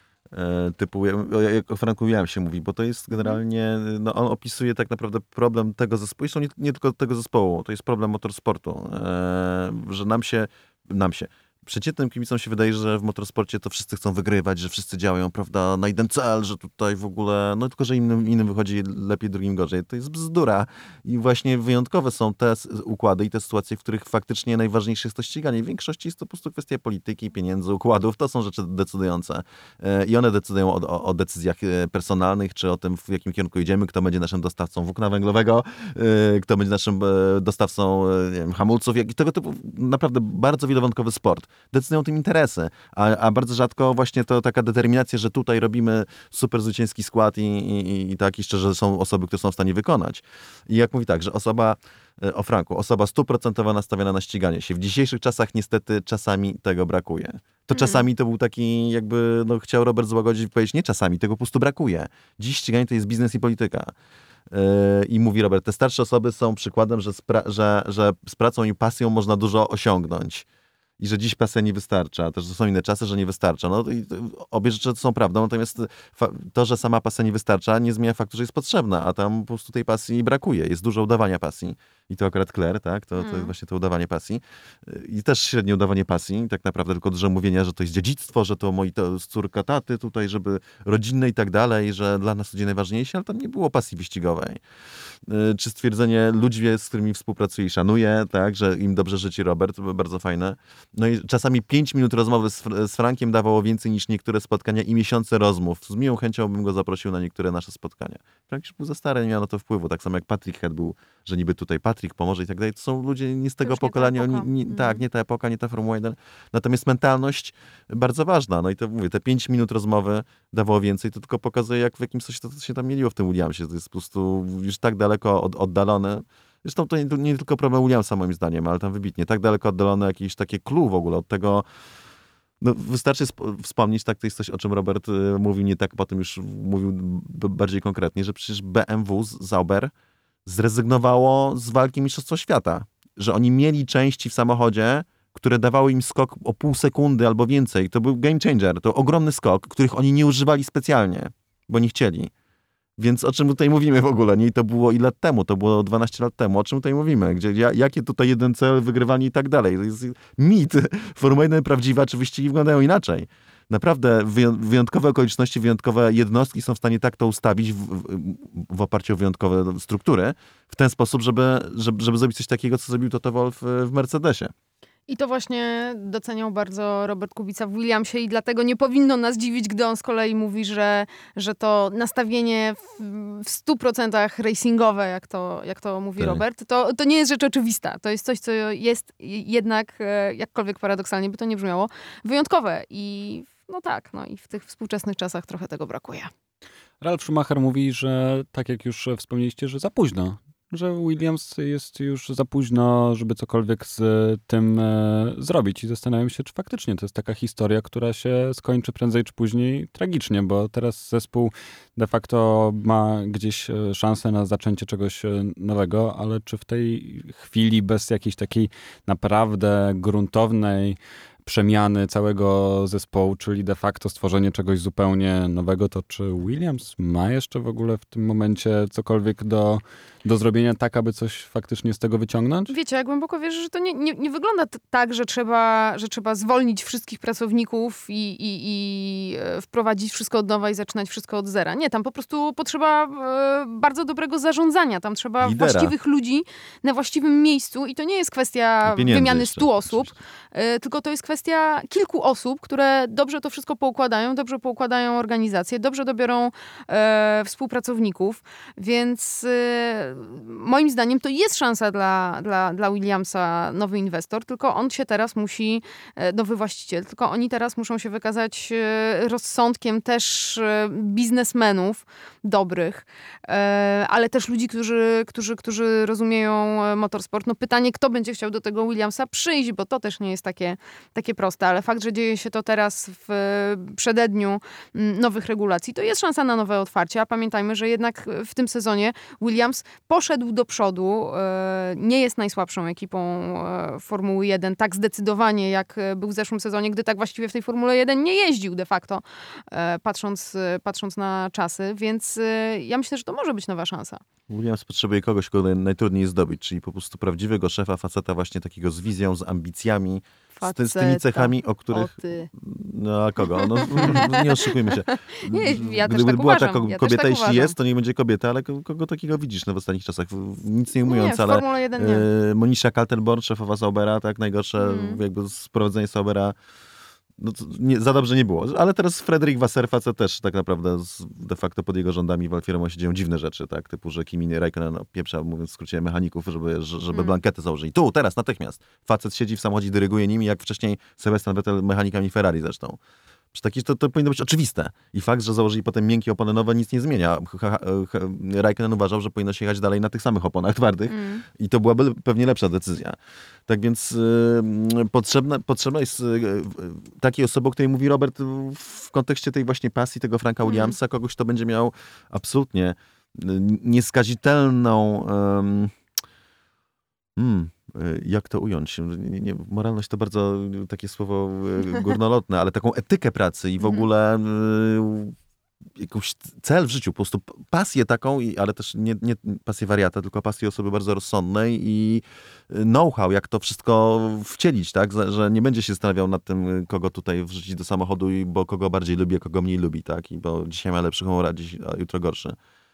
E, typu, jak o Franku się mówi, bo to jest generalnie, no on opisuje tak naprawdę problem tego zespołu, zresztą nie, nie tylko tego zespołu, to jest problem motorsportu, e, że nam się, nam się, przeciętnym kibicom się wydaje, że w motorsporcie to wszyscy chcą wygrywać, że wszyscy działają, prawda, na jeden cel, że tutaj w ogóle, no tylko, że innym, innym wychodzi lepiej, drugim gorzej. To jest bzdura. I właśnie wyjątkowe są te układy i te sytuacje, w których faktycznie najważniejsze jest to ściganie. W większości jest to po prostu kwestia polityki, pieniędzy, układów. To są rzeczy decydujące. E, I one decydują o, o, o decyzjach e, personalnych, czy o tym, w jakim kierunku idziemy, kto będzie naszym dostawcą włókna węglowego, e, kto będzie naszym dostawcą wiem, hamulców. Jak, tego typu naprawdę bardzo wielowątkowy sport decydują o tym interesy, a, a bardzo rzadko właśnie to taka determinacja, że tutaj robimy super zwycięski skład i, i, i tak, i szczerze są osoby, które są w stanie wykonać. I jak mówi tak, że osoba e, o Franku, osoba stuprocentowa nastawiona na ściganie się. W dzisiejszych czasach niestety czasami tego brakuje. To mm. czasami to był taki jakby, no chciał Robert złagodzić i powiedzieć, nie czasami, tego po prostu brakuje. Dziś ściganie to jest biznes i polityka. Yy, I mówi Robert, te starsze osoby są przykładem, że że, że z pracą i pasją można dużo osiągnąć i że dziś pasja nie wystarcza, też są inne czasy, że nie wystarcza. No i obie rzeczy są prawdą, natomiast to, że sama pasja nie wystarcza, nie zmienia faktu, że jest potrzebna, a tam po prostu tej pasji brakuje. Jest dużo udawania pasji. I to akurat Claire, tak? To, to jest hmm. właśnie to udawanie pasji. I też średnie udawanie pasji, tak naprawdę tylko dużo mówienia, że to jest dziedzictwo, że to moi to córka taty tutaj, żeby rodzinne i tak dalej, że dla nas to będzie najważniejsze, ale tam nie było pasji wyścigowej. Y, czy stwierdzenie ludzi, z którymi współpracuję i szanuję, tak, że im dobrze życi Robert, bardzo fajne. No i czasami 5 minut rozmowy z, z Frankiem dawało więcej niż niektóre spotkania i miesiące rozmów. Z miłą chęcią bym go zaprosił na niektóre nasze spotkania. Frank już był za stary, nie miał na to wpływu, tak samo jak Patrick Head był, że niby tutaj Patrick pomoże i tak dalej. To są ludzie nie z tego pokolenia, nie, nie, mm. tak, nie ta epoka, nie ta Formuła 1. Natomiast mentalność bardzo ważna. No i to mówię, te 5 minut rozmowy dawało więcej, to tylko pokazuje, jak w jakimś coś to się tam mieliło w tym Williamsie. To jest po prostu już tak daleko od, oddalone. Zresztą to nie, nie, tylko problem Williamsa moim zdaniem, ale tam wybitnie. Tak daleko oddalone jakieś takie clue w ogóle od tego, no, wystarczy wspomnieć, tak to jest coś, o czym Robert y, mówił nie tak, potem już mówił bardziej konkretnie, że przecież BMW z Zauber zrezygnowało z walki Mistrzostwa Świata. Że oni mieli części w samochodzie, które dawały im skok o pół sekundy albo więcej. To był game changer, to ogromny skok, których oni nie używali specjalnie, bo nie chcieli. Więc o czym tutaj mówimy w ogóle? Nie, to było ile temu? To było 12 lat temu. O czym tutaj mówimy? Gdzie, jakie tutaj jeden cel, wygrywanie i tak dalej? To jest mit. Formuła 1 prawdziwa, czy wyścigi wyglądają inaczej. Naprawdę wyjątkowe okoliczności, wyjątkowe jednostki są w stanie tak to ustawić w, w, w oparciu o wyjątkowe struktury, w ten sposób, żeby, żeby, żeby zrobić coś takiego, co zrobił Toto Wolff w Mercedesie. I to właśnie doceniał bardzo Robert Kubica w Williamsie i dlatego nie powinno nas dziwić, gdy on z kolei mówi, że, że to nastawienie w, w 100% racingowe, jak to, jak to mówi tak. Robert, to, to nie jest rzecz oczywista. To jest coś, co jest jednak, e, jakkolwiek paradoksalnie by to nie brzmiało, wyjątkowe. I no tak, no i w tych współczesnych czasach trochę tego brakuje. Ralf Schumacher mówi, że tak jak już wspomnieliście, że za późno że Williams jest już za późno, żeby cokolwiek z tym e, zrobić. I zastanawiam się, czy faktycznie to jest taka historia, która się skończy prędzej czy później tragicznie, bo teraz zespół de facto ma gdzieś e, szansę na zaczęcie czegoś e, nowego, ale czy w tej chwili bez jakiejś takiej naprawdę gruntownej przemiany całego zespołu, czyli de facto stworzenie czegoś zupełnie nowego, to czy Williams ma jeszcze w ogóle w tym momencie cokolwiek do, do zrobienia tak, aby coś faktycznie z tego wyciągnąć? Wiecie, ja głęboko wierzę, że to nie, nie, nie wygląda tak, że trzeba, że trzeba zwolnić wszystkich pracowników i, i, i e, wprowadzić wszystko od nowa i zaczynać wszystko od zera. Nie, tam po prostu potrzeba e, bardzo dobrego zarządzania. Tam trzeba Lidera. właściwych ludzi na właściwym miejscu i to nie jest kwestia wymiany 100 osób, e, tylko to jest kwestia kilku osób, które dobrze to wszystko poukładają, dobrze poukładają organizację, dobrze dobiorą e, współpracowników, więc e, moim zdaniem to jest szansa dla, dla, dla Williamsa, nowy inwestor, tylko on się teraz musi, e, nowy właściciel, tylko oni teraz muszą się wykazać e, rozsądkiem też e, biznesmenów dobrych, e, ale też ludzi, którzy, którzy, którzy rozumieją motorsport. No pytanie, kto będzie chciał do tego Williamsa przyjść, bo to też nie jest takie, takie proste, ale fakt, że dzieje się to teraz w przededniu m, nowych regulacji, to jest szansa na nowe otwarcie, a pamiętajmy, że jednak w tym sezonie Williams poszedł do przodu, e, nie jest najsłabszą ekipą e, Formuły 1 tak zdecydowanie, jak e, był w zeszłym sezonie, gdy tak właściwie w tej Formule 1 nie jeździł de facto, patrząc, patrząc na czasy, więc ja myślę, że to może być nowa szansa. Williams potrzebuje kogoś, kogo naj- najtrudniej zdobyć, czyli po prostu prawdziwego szefa, faceta właśnie takiego z wizją, z ambicjami, z, ty, z tymi cechami, o których... O. No a kogo? No, nie oszukujmy się. Nie, ja Gdyby tak była uważam, taka ja kobieta, tak jeśli uważam. jest, to nie będzie kobieta, ale kogo, takiego widzisz no, w ostatnich czasach? Nic nie Nie, ujmując, w ale Formule 1 nie. e, Monisha Kaltenborn, szefowa Saubera, tak, najgorsze Mm. jakby sprowadzenie Saubera no, nie, za dobrze nie było. Ale teraz Frederick Wasserfa, co też tak naprawdę z, de facto pod jego rządami w Alfie Romeo się dzieją dziwne rzeczy, tak? Typu, że Kimi Raikkonen opieprza, mówiąc w skrócie, mechaników, żeby, że- żeby Mm. blankety założyli. Tu, teraz, natychmiast. Facet siedzi w samochodzie, dyryguje nimi, jak wcześniej Sebastian Vettel mechanikami Ferrari zresztą. Przy taki, to, to powinno być oczywiste. I fakt, że założyli potem miękkie opony nowe, nic nie zmienia. Raikkonen uważał, że powinno się jechać dalej na tych samych oponach twardych Mm. i to byłaby pewnie lepsza decyzja. Tak więc potrzebna, potrzebna jest y, y, takiej osoby, o której mówi Robert y, w kontekście tej właśnie pasji tego Franka Mhm. Williamsa, kogoś, kto będzie miał absolutnie y, nieskazitelną mm, y, jak to ująć? Nie, nie, moralność to bardzo y, takie słowo y, górnolotne, ale taką etykę pracy i w Mhm. ogóle y, jakąś cel w życiu, po prostu pasję taką, ale też nie, nie pasję wariata, tylko pasję osoby bardzo rozsądnej i y, know-how, jak to wszystko wcielić, tak? Że, nie będzie się zastanawiał nad tym, y, kogo tutaj wrzucić do samochodu, bo kogo bardziej lubi, a kogo mniej lubi, tak? I bo dzisiaj ma lepszy humor, a, dziś, a jutro gorszy.